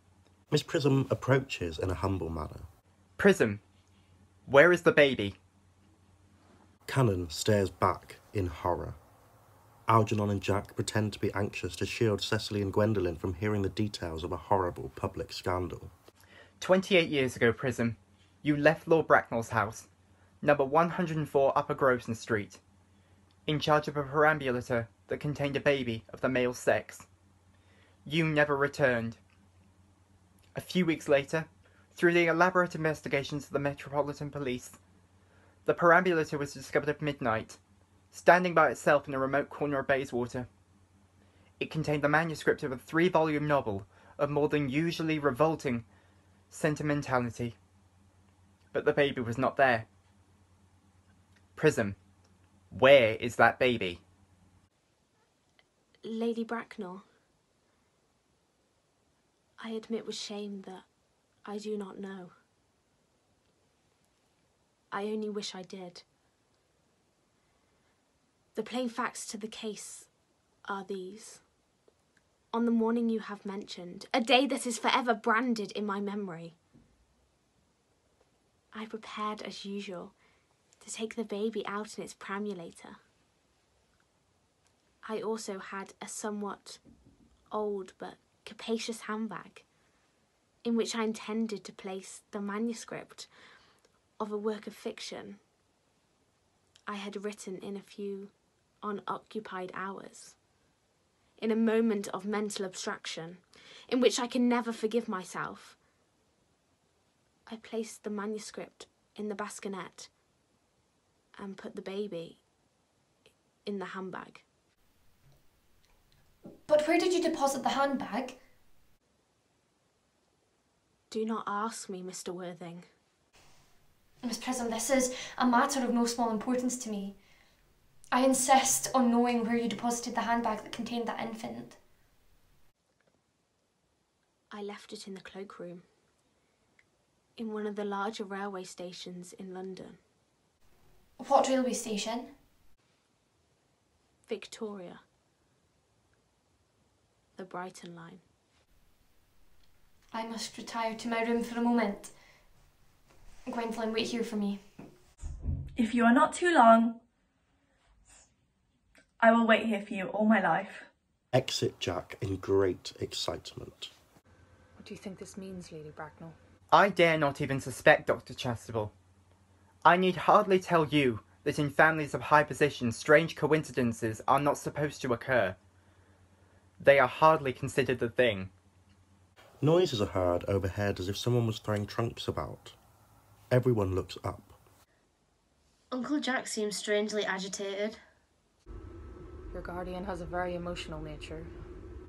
Miss Prism approaches in a humble manner. Prism, where is the baby? Canon stares back in horror. Algernon and Jack pretend to be anxious to shield Cecily and Gwendolen from hearing the details of a horrible public scandal. Twenty-eight years ago, Prism, you left Lord Bracknell's house, number 104 Upper Grosvenor Street, in charge of a perambulator that contained a baby of the male sex. You never returned. A few weeks later, through the elaborate investigations of the Metropolitan Police, the perambulator was discovered at midnight, standing by itself in a remote corner of Bayswater. It contained the manuscript of a three volume novel of more than usually revolting sentimentality. But the baby was not there. Prism, where is that baby? Lady Bracknell, I admit with shame that I do not know. I only wish I did. The plain facts to the case are these. On the morning you have mentioned, a day that is forever branded in my memory, I prepared as usual to take the baby out in its pramulator. I also had a somewhat old but capacious handbag in which I intended to place the manuscript of a work of fiction I had written in a few unoccupied hours. In a moment of mental abstraction, in which I can never forgive myself, I placed the manuscript in the basket and put the baby in the handbag. But where did you deposit the handbag? Do not ask me, Mr. Worthing. Miss Prism, this is a matter of no small importance to me. I insist on knowing where you deposited the handbag that contained that infant. I left it in the cloakroom, in one of the larger railway stations in London. What railway station? Victoria. the Brighton line. I must retire to my room for a moment. Gwendolen, wait here for me. If you are not too long, I will wait here for you all my life. Exit Jack in great excitement. What do you think this means, Lady Bracknell? I dare not even suspect Dr. Chasuble. I need hardly tell you that in families of high position strange coincidences are not supposed to occur. They are hardly considered a thing. Noises are heard overhead as if someone was throwing trunks about. Everyone looks up. Uncle Jack seems strangely agitated. Your guardian has a very emotional nature.